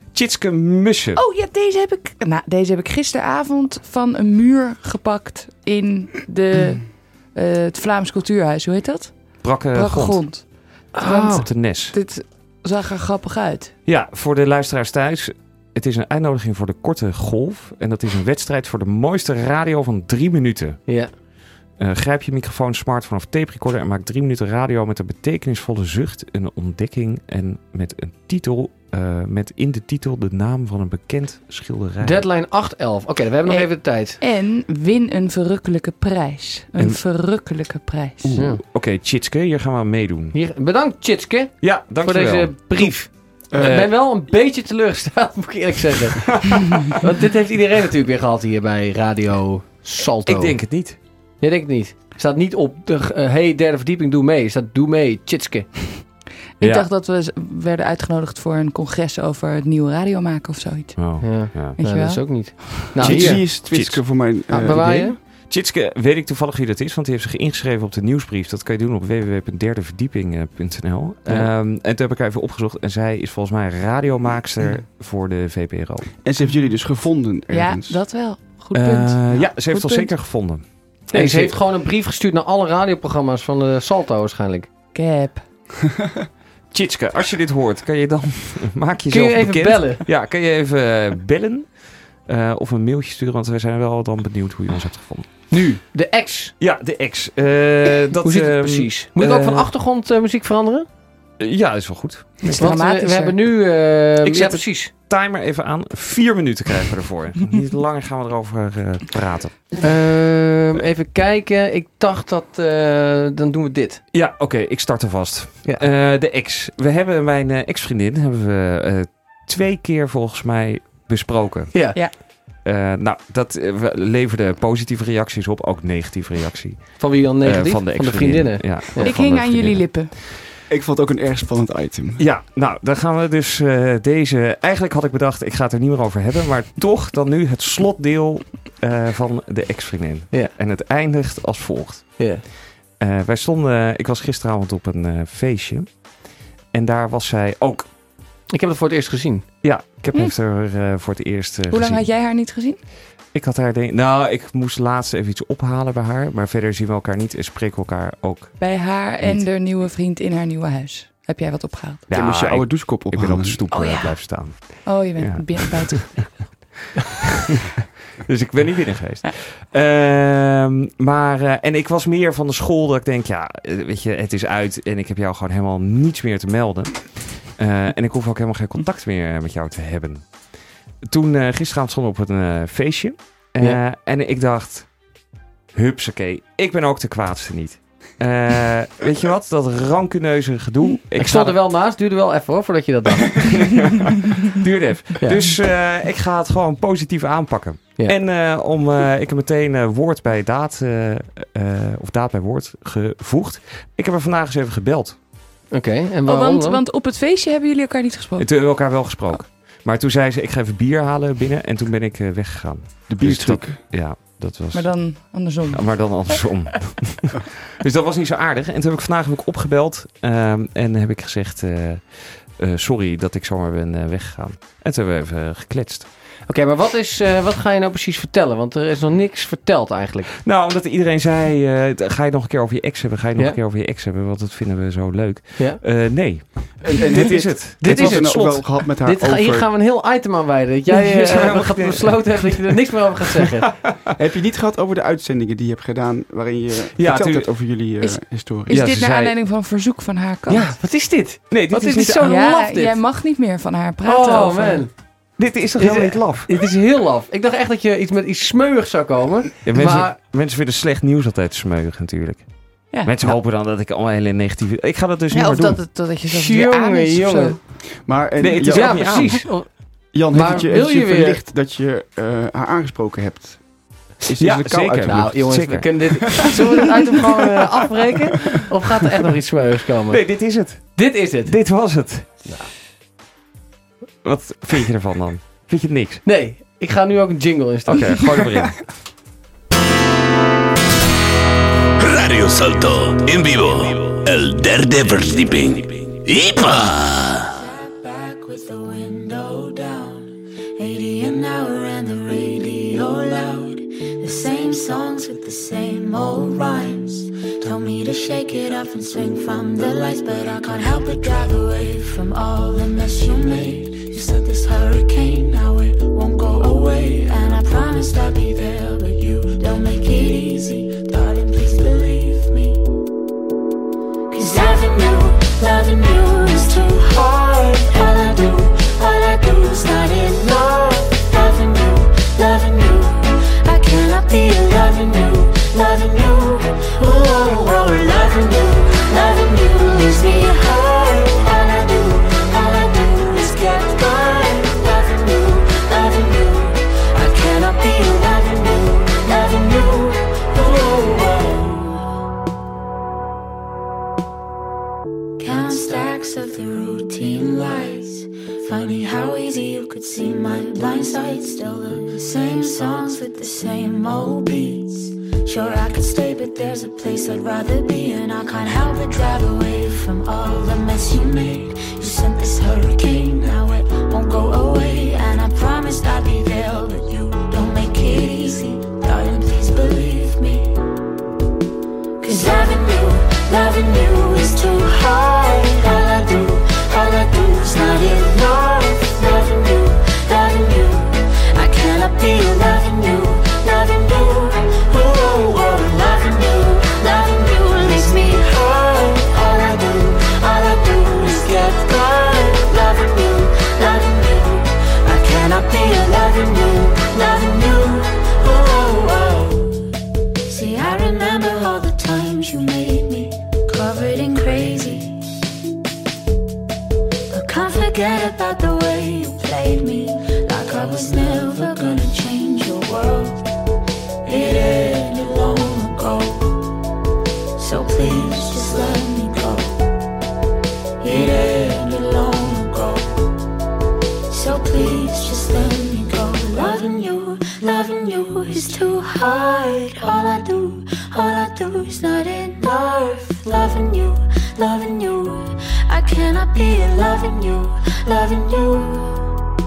Tjitske Mussen. Oh ja, deze heb ik. Nou, deze heb ik gisteravond van een muur gepakt in de, eh, het Vlaams Cultuurhuis. Hoe heet dat? Brakke Brakke Eh, grond. Ah, grond. Want Op de Nes. dit zag er grappig uit. Ja, voor de luisteraars thuis. Het is een uitnodiging voor de korte golf. En dat is een wedstrijd voor de mooiste radio van drie minuten. Ja. Eh, grijp je microfoon, smartphone of tape recorder en maak drie minuten radio met een betekenisvolle zucht, een ontdekking en met een titel, eh, met in de titel de naam van een bekend schilderij. Deadline 811. Oké, we hebben nog Hey. even de tijd. En win een verrukkelijke prijs. Een En- verrukkelijke prijs. Oeh, Ja. Oké, Tjitske, hier gaan we aan meedoen. Hier, bedankt Chitske Ja, voor dankjewel. deze brief. Eh, ik ben wel een beetje teleurgesteld, moet ik eerlijk zeggen. Want dit heeft iedereen natuurlijk weer gehad hier bij Radio Salto. Ik denk het niet. Nee, denk het niet. Er staat niet op, de, eh, hey derde verdieping, doe mee. Er staat doe mee, Chitske. Ik Ja. dacht dat we z- werden uitgenodigd voor een congres over het nieuwe radio maken of zoiets. Oh, Ja, ja. Weet nou, je dat wel? is ook niet. Nou, Chitsi hier. is Twitske voor mijn Ah, eh, bewaar idee. je? Tjitske, weet ik toevallig wie dat is, want die heeft zich ingeschreven op de nieuwsbrief. Dat kan je doen op eh, www.derdeverdieping.nl. Ja. Ehm, en toen heb ik haar even opgezocht en zij is volgens mij een radiomaakster voor de VPRO. En ze heeft jullie dus gevonden ergens. Ja, dat wel. Goed punt. Eh, ja, ze heeft het al punt. zeker gevonden. Nee, En ze heeft gewoon een brief gestuurd naar alle radioprogramma's van eh, Salto waarschijnlijk. Cap. Tjitske, als je dit hoort, kan je dan maak Kun jezelf je even bekend. bellen? Ja, kan je even eh, bellen eh, of een mailtje sturen, want wij zijn wel dan benieuwd hoe je ons hebt gevonden. Nu, de ex. Ja, de ex. Eh, dat, Hoe zit het ehm, precies? Moet ik ook eh, van achtergrondmuziek veranderen? eh, Ja, dat is wel goed. Het is Want eh, dramatisch. we hebben nu... eh, Ik ja, zet- precies. Timer even aan. Vier minuten krijgen we ervoor. Niet langer gaan we erover eh, praten. Ehm, even kijken. Ik dacht dat... eh, dan doen we dit. Ja, oké, ik start alvast. Ja. Eh, de ex. We hebben mijn eh, ex-vriendin hebben we eh, twee keer volgens mij besproken. Ja. Ja. Eh, nou, dat eh, we- leverde positieve reacties op, ook negatieve reactie. Van wie dan negatief? Eh, van, de ex-vriendinnen. vriendinnen. Ja, van Ik de hing aan jullie vriendinnen. lippen. Ik vond het ook een erg spannend item. Ja, nou, dan gaan we dus eh, deze... Eigenlijk had ik bedacht, ik ga het er niet meer over hebben. Maar toch dan nu het slotdeel eh, van de ex-vriendin. Ja. En het eindigt als volgt. Ja. Eh, wij stonden... Ik was gisteravond op een eh, feestje. En daar was zij ook... Ik heb het voor het eerst gezien. Ja, ik heb Hm. haar eh, voor het eerst eh, Hoe lang gezien. had jij haar niet gezien? Ik had haar... denk- nou, ik moest laatst even iets ophalen bij haar. Maar verder zien we elkaar niet en spreken elkaar ook. Bij haar en Niet. haar nieuwe vriend in haar nieuwe huis. Heb jij wat opgehaald? Dan moest je ik- oude douchekop ik ben op ophalen. de stoep Oh, eh, ja. blijven staan. Oh, je bent Ja. binnen buiten. Dus ik ben niet binnen geweest. Ehm, maar, eh, en ik was meer van de school dat ik denk, ja, eh, weet je, het is uit en ik heb jou gewoon helemaal niets meer te melden. Eh, en ik hoef ook helemaal geen contact meer eh, met jou te hebben. Toen eh, gisteravond stonden we op een eh, feestje. Eh, Ja. En ik dacht, hupsakee, ik ben ook de kwaadste niet. Eh, weet je wat, dat rankeneuze gedoe. Ik, ga stond er- er wel naast. Duurde wel even hoor, voordat je dat dacht. Duurde even. Ja. Dus eh, ik ga het gewoon positief aanpakken. Ja. En eh, om, eh, ik heb meteen eh, woord bij daad, eh, eh, of daad bij woord gevoegd. Ik heb haar vandaag eens even gebeld. Oké, en Oh, waarom want, dan? want op het feestje hebben jullie elkaar niet En Oh. gesproken. toen hebben we elkaar wel gesproken. Maar toen zei ze, ik ga even bier halen binnen. En toen ben ik eh, weggegaan. De Dus dat- biertruc. Ja, Dat was... Maar dan andersom. Ja, maar dan andersom. dus dat was niet zo aardig. En toen heb ik vandaag ook opgebeld. ehm, en heb ik gezegd... eh, eh, sorry dat ik zomaar ben eh, weggegaan. En toen hebben we even eh, gekletst. Oké, maar wat, is, eh, wat ga je nou precies vertellen? Want er is nog niks verteld eigenlijk. Nou, omdat iedereen zei... eh, t- ga je het nog een keer over je ex hebben? Ga je het nog Ja. een keer over je ex hebben? Want dat vinden we zo leuk. Ja? Eh, nee. En, en Dit is het. Dit was is het er nou ook slot. wel gehad met haar Dit ga, over. hier gaan we een heel item aan wijden. Dat jij eh, Ja, maar gaat wat- besloten hebt dat je er niks meer over gaat zeggen. Heb je niet gehad over de uitzendingen die je hebt gedaan, waarin je verteld tuurlijk. hebt over jullie eh, Is- historie? Is Ja, dit ze naar zei- aanleiding van een verzoek van haar kant? Ja, wat is dit? Nee, dit Wat is niet dit zo Ja, laf dit? jij mag niet meer van haar praten Oh over. man, Dit is toch Is helemaal het- niet laf? dit is heel laf. Ik dacht echt dat je iets met iets smeuigs zou komen. Ja, mensen, Maar- mensen vinden slecht nieuws altijd smeuig natuurlijk. Ja. Mensen hopen dan dat ik allemaal hele negatieve... Ik ga dat dus niet Ja, of meer doen. dat, het- dat je zelfs weer aan Jongen, is of zo. jongen. Maar en, Nee, het is Jan, ook Ja, niet aan. precies. Jan, Maar heeft het je, wil heeft het je je weer- verlicht dat je eh, haar aangesproken hebt? Is dit Ja, de kou zeker. uitgelucht? Nou jongens, Zeker. we kunnen dit, zullen we dit item gewoon eh, afbreken? Of gaat er echt nog iets smeuigs komen? Nee, dit is het. Dit is het. Dit was het. Wat vind je ervan dan? Vind je het niks? Nee, ik ga nu ook een jingle Oké, instellen. gooi er maar in. Radio Salto, en vivo, el Daredevil Sleeping. ¡Ipa! back with the window down. 80 an hour and the radio loud. The same songs with the same old rhymes. Told me to shake it off and swing from the lights, but I can't help but drive away from all the mess you made. You said this hurricane, now it won't go away. And I promised I'd be there, but you don't make it easy. Darling, please believe me. Cause loving you, loving you is too hard. All I do, all I do is not enough. Loving you, loving you, I cannot be loving you, loving you. Oh, oh, oh, loving you, loving you leaves me hurt. All I do, all I do is get by. Loving you, loving you, I cannot be loving you, loving you. Oh, oh, oh. Count stacks of the routine lies. Funny how easy you could see my blind side. Still the same songs with the same old beats. Sure, I could stay, but there's a place I'd rather be. And I can't help but drive away from all the mess you made. You sent this hurricane, now it won't go away. And I promised I'd be there, but you don't make it easy. Darling, please believe me. Cause loving you, loving you is too hard. All I do, all I do is not enough. Loving you, loving you, I cannot be loving you, loving you. Oh, oh, oh. loving you, loving you leaves me hurt. All I do, all I do is get burned. Loving you, loving you, I cannot be loving you, loving you. Oh, oh, oh. See, I remember all the times you made me covered in crazy. I can't forget about the way you played me, like I was never gonna change your world. It ended long ago. So please just let me go. It ended long ago. So please just let me go. Loving you, loving you is too hard. All I do, all I do is not enough. Loving you, loving you, I cannot be loving you, loving you.